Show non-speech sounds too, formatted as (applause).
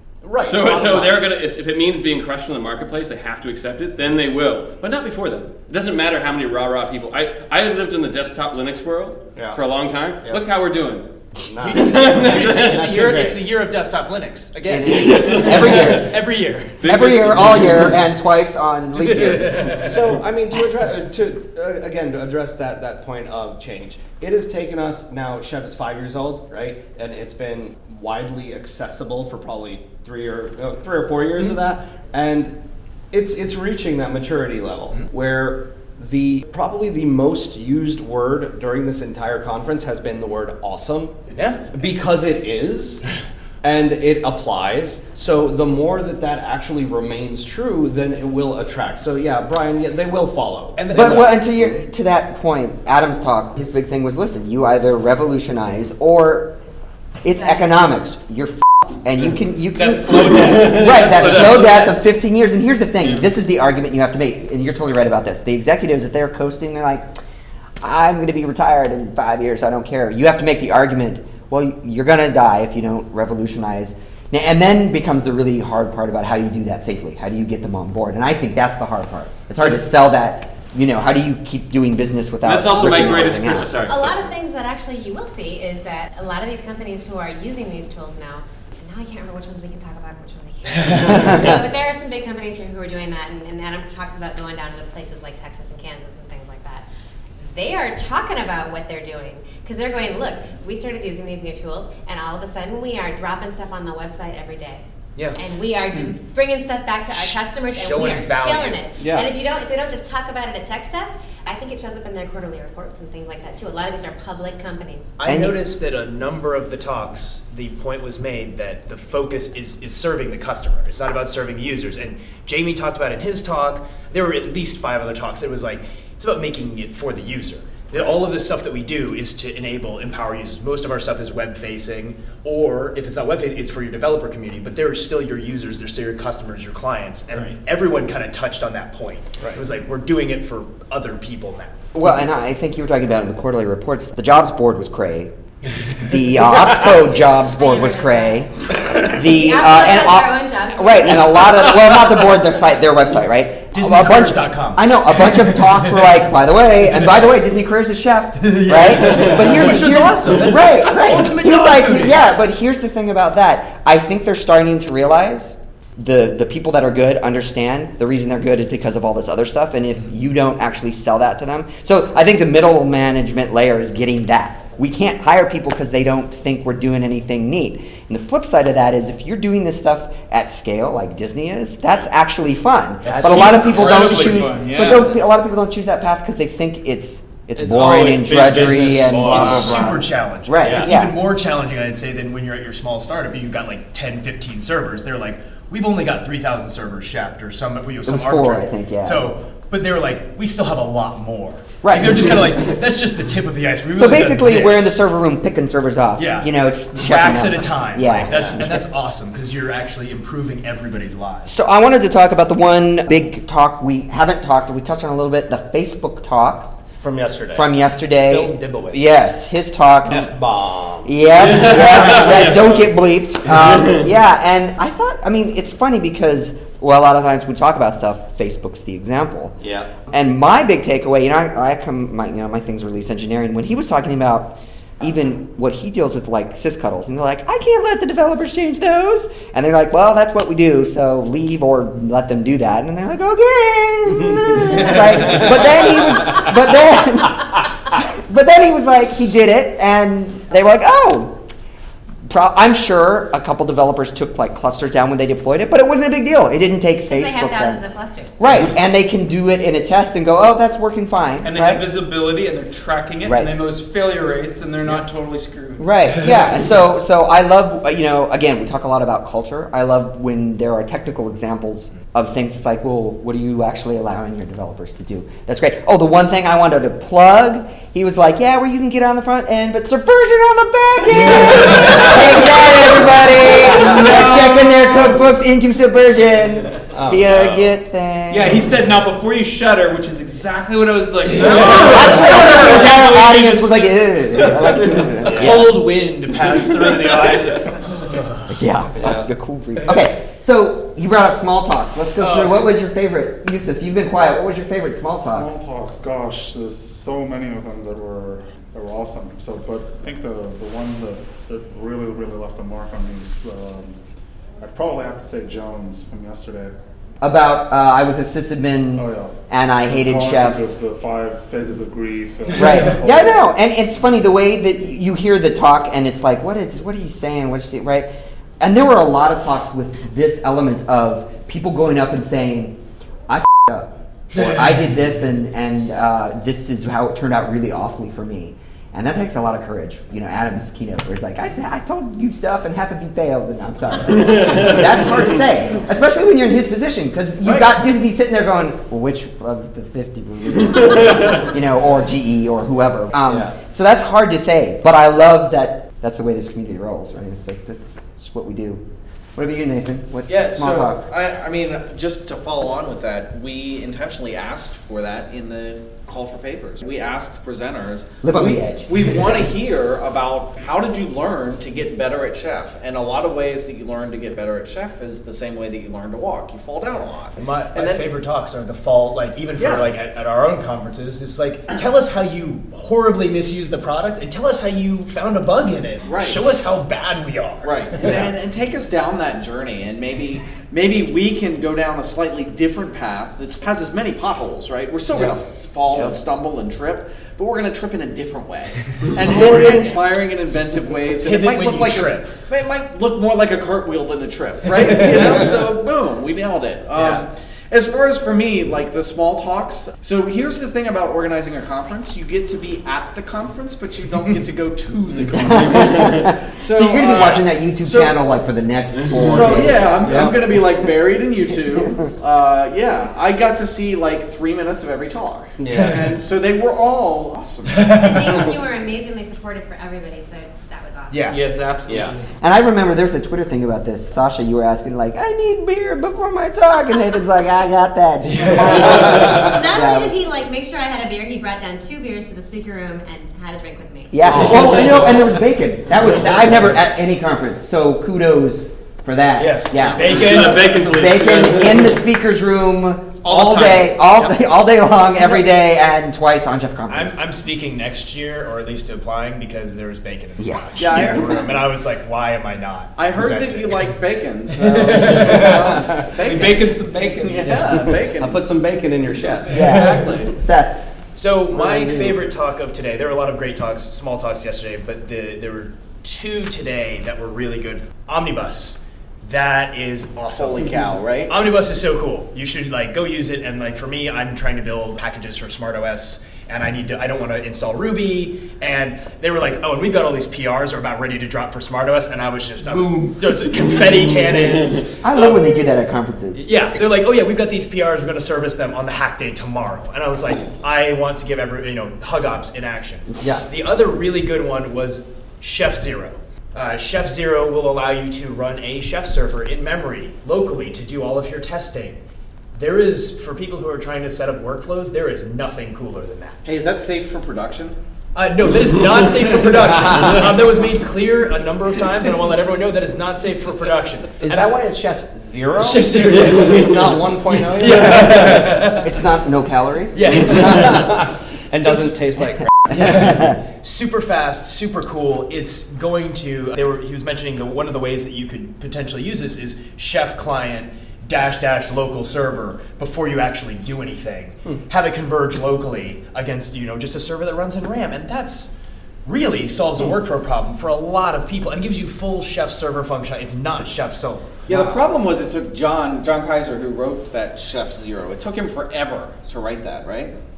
Right. So, bottom so line. they're gonna if if it means being crushed in the marketplace, they have to accept it. Then they will, but not before then. It doesn't matter how many rah rah people. I I lived in the desktop Linux world Yeah. for a long time. Look how we're doing. (laughs) (laughs) It's, it's the Not so year, great. it's the year of desktop Linux again. It is. Every year. (laughs) Every year. Every year, all year, and twice on leap years. so I mean, to address uh, to uh, again to address that that point of change, it has taken us now. Chef is five years old, right? And it's been widely accessible for probably three or no, three or four years of that, and it's it's reaching that maturity level where the probably the most used word during this entire conference has been the word awesome. Yeah, because it is. and it applies. So the more that that actually remains true, then it will attract. So yeah, Brian, yeah, they will follow. And But well, and to your to that point, Adam's talk, his big thing was listen, you either revolutionize or it's economics. You're f***ed. and you can you can slow (laughs) death. right that That's slow slow death of 15 years. And here's the thing: this is the argument you have to make, and you're totally right about this. The executives, if they're coasting, they're like, "I'm going to be retired in five years. I don't care." You have to make the argument: well, you're going to die if you don't revolutionize. Now- And then becomes the really hard part about how you do that safely. How do you get them on board? And I think that's the hard part. It's hard to sell that. You know, how do you keep doing business without? That's also my ripping greatest everything criti- out? sorry. A lot of things that actually you will see is that a lot of these companies who are using these tools now, and now I can't remember which ones we can talk about, and which ones I can't. so, but there are some big companies here who are doing that, and, and Adam talks about going down to places like Texas and Kansas and things like that. They are talking about what they're doing because they're going, look, we started using these new tools, and all of a sudden we are dropping stuff on the website every day. Yeah. Hmm. And we are d- bringing stuff back to our customers, and we showing are value. killing it. Yeah. And if you don't, if they don't just talk about it at tech stuff, I think it shows up in their quarterly reports and things like that too. A lot of these are public companies. I noticed that a number of the talks, the point was made that the focus is, is serving the customer. It's not about serving the users. And Jamie talked about in his talk, there were at least five other talks that was like, it's about making it for the user. That all of the stuff that we do is to enable, empower users. Most of our stuff is web facing, or if it's not web facing, it's for your developer community, but there are still your users, there's still your customers, your clients. And everyone kind of touched on that point. It was like, we're doing it for other people now. Well, and I think you were talking about in the quarterly reports. The jobs board was cray. The uh, OpsCo jobs board was cray. The Yeah, uh, and that's uh, our own jobs. right, and a lot of well, not the board, their site, their website, right? DisneyCareers.com. I know a bunch of talks were like, by the way, and by the way, Disney Careers is (laughs) chef, right? But here's Which was here's- awesome. That's right? the Right. ultimate Here's dog like, food. yeah, but here's the thing about that. I think they're starting to realize the the people that are good understand the reason they're good is because of all this other stuff. And if you don't actually sell that to them, so I think the middle management layer is getting that. We can't hire people because they don't think we're doing anything neat. And the flip side of that is if you're doing this stuff at scale like Disney is, that's actually fun. That's but a lot of people don't incredibly choose. fun, But yeah. don't, a lot of people don't choose that path because they think it's it's, It's- boring oh, it's and big drudgery business. and blah, it's blah, blah. super challenging. Right, It's yeah. even more challenging, I'd say, than when you're at your small startup. You've got like 10, 15 servers. They're like, we've only got 3,000 servers shaft or some, you know, some was four, arbitrary- I think, yeah. So, but they were like, we still have a lot more. Right. Like, they're just kind of like, that's just the tip of the iceberg. We've So only done basically, we're in the this." server room picking servers off. Yeah. You know, just checking racks out. at a time. Yeah. Like, that's, and (laughs) that's awesome because you're actually improving everybody's lives. So I wanted to talk about the one big talk we haven't talked. We touched on a little bit the Facebook talk From yesterday. from yesterday. Phil Dibowitz. Yes, his talk. F bomb. Yeah, (laughs) yeah, that don't get bleeped. Um, yeah, and I thought, I mean, it's funny because, well, a lot of times we talk about stuff, Facebook's the example. Yeah. And my big takeaway, you know, I, I come, my, you know, my thing's release engineering. When he was talking about even what he deals with, like syscuddles, and they're like, I can't let the developers change those, and they're like, well, that's what we do, so leave or let them do that, and they're like, okay, (laughs) right? But then he was, but (laughs) then, but then he was like, he did it, and they were like, oh, Pro- I'm sure a couple developers took like clusters down when they deployed it, but it wasn't a big deal. It didn't take Facebook. They have down. thousands of clusters. Right, and they can do it in a test and go, oh, that's working fine. And they right? have visibility and they're tracking it Right. and they know his failure rates and they're not totally screwed. Right. (laughs) Yeah. And so, so I love uh, you know again we talk a lot about culture. I love when there are technical examples of things. It's like, well, what are you actually allowing your developers to do? That's great. Oh, the one thing I wanted to plug. He was like, yeah, we're using Git on the front end, but (laughs) Subversion on the back (laughs) end. Take that, everybody. (laughs) They're checking their cookbooks into Subversion via no. Git thing. Oh, Yeah, he (laughs) said now before you shudder, which is exactly what I was like. The entire (laughs) audience was like, "Ew." I like (laughs) A cold wind passed through the eyes. (laughs) Yeah, the cool breeze. Okay, so you brought up small talks. Let's go Oh, through. What okay. was your favorite, Yusuf? You've been quiet. What was your favorite small talk? Small talks, gosh, there's so many of them that were that were awesome. So, but I think the the one that, that really really left a mark on me, is, um, I'd probably have to say Jones from yesterday. About uh, I was a sysadmin and I His hated talk chef. of The, five phases of grief. and- (laughs) Right. Yeah, I know. And it's funny the way that you hear the talk and it's like, what is what are you saying? What's he right? And there were a lot of talks with this element of people going up and saying, I f***ed up. Or I did this and, and uh, this is how it turned out really awfully for me. And that takes a lot of courage. You know, Adam's keynote where he's like, I, I told you stuff and half of you failed and I'm sorry. That's hard to say, especially when you're in his position because you've Right. got Disney sitting there going, well, which of the 50 were you? you know, or GE or whoever. Um, So that's hard to say, but I love that that's the way this community rolls, right? It's like, that's, that's what we do. What about you, Nathan? What Yeah, small so (laughs) talk? I, I mean, just to follow on with that, we intentionally asked for that in the call for papers. We asked presenters. Live on we, the edge. (laughs) We want to hear about how did you learn to get better at chef, and a lot of ways that you learn to get better at chef is the same way that you learn to walk. You fall down a lot. My, And my then- favorite talks are the fall, like even for Yeah. like at, at our own conferences. It's like tell us how you horribly misused the product, and tell us how you found a bug in it. Right. Show us how bad we are. Right, and, and, and take us down that journey, and maybe maybe we can go down a slightly different path that has as many potholes. Right, we're still Yeah. gonna fall Yeah. and stumble and trip, but we're gonna trip in a different (laughs) way, and more inspiring and inventive ways. And it Pivot might when look you like trip. A, it might look more like a cartwheel than a trip, (laughs) right? You know, so boom, we nailed it. Um, As far as for me, like the small talks. So here's the thing about organizing a conference: you get to be at the conference, but you don't get to go to (laughs) the conference. So, you're going to be uh, watching that YouTube so- channel like for the (laughs) next four so days. yeah, I'm, Yeah. I'm gonna be like buried in YouTube. Uh, yeah, I got to see like three minutes of every talk. Yeah. and so they were all (laughs) awesome. (laughs) Nathan, you were amazingly supportive for everybody, so that was awesome. Yes, absolutely. Yeah. And I remember there's a Twitter thing about this. Sasha, you were asking like, I need beer before my talk, and Nathan's like, I got (laughs) that. (laughs) Not Yeah. only did he like make sure I had a beer, he brought down two beers to the speaker room and had a drink with me. Yeah. Well, you Oh, know, and there was bacon. That was I never at any conference. So kudos for that. Yes. Yeah. Bacon. Uh, bacon, please. Bacon in the speakers room All the all time. day, all Yep. day, all day (laughs) long, every day, and twice on Jeff Conference. I'm, I'm speaking next year, or at least applying, because there was bacon and Yeah. scotch Yeah, I (laughs) in the heard- room, and I was like, "Why am I not?" I heard that presenting? you like bacon. (laughs) So, well, bacon. some bacon. Yeah, bacon. I put some bacon in your chef. (laughs) exactly. Seth. So What my do you do? favorite talk of today. There were a lot of great talks, small talks yesterday, but the, there were two today that were really good. Omnibus. That is awesome. Holy cow, right? Omnibus is so cool. You should like go use it and like for me, I'm trying to build packages for Smart OS and I need to I don't want to install Ruby and they were like, "Oh, and we've got all these PRs are about ready to drop for Smart OS and I was just I was, there was confetti (laughs) cannons. I love when they do that at conferences. Yeah, they're like, oh yeah, we've got these PRs. We're going to service them on the hack day tomorrow. And I was like, I want to give every you know hug ops in action. Yeah. The other really good one was Chef Zero. Uh, chef Zero will allow you to run a chef server in memory locally to do all of your testing. There is for people who are trying to set up workflows, there is nothing cooler than that. Hey, is that safe for production? Uh, no, that is not safe for production. um, that was made clear a number of times, and I want to let everyone know that is not safe for production. Is That's- that why it's Chef Zero? Chef Zero, yes. It's (laughs) not oh? 1.0? It's not no calories. Yeah, it's (laughs) and doesn't taste (laughs) like crap. super fast, super cool. It's going to. They were. He was mentioning the one of the ways that you could potentially use this is chef client dash dash local server before you actually do anything. Have it converge locally against you know just a server that runs in RAM, and that's really solves a workflow problem for a lot of people and gives you full chef server function. It's not chef solo. Yeah, the problem was it took John John Kaiser, who wrote that Chef Zero. It took him forever to write that, right?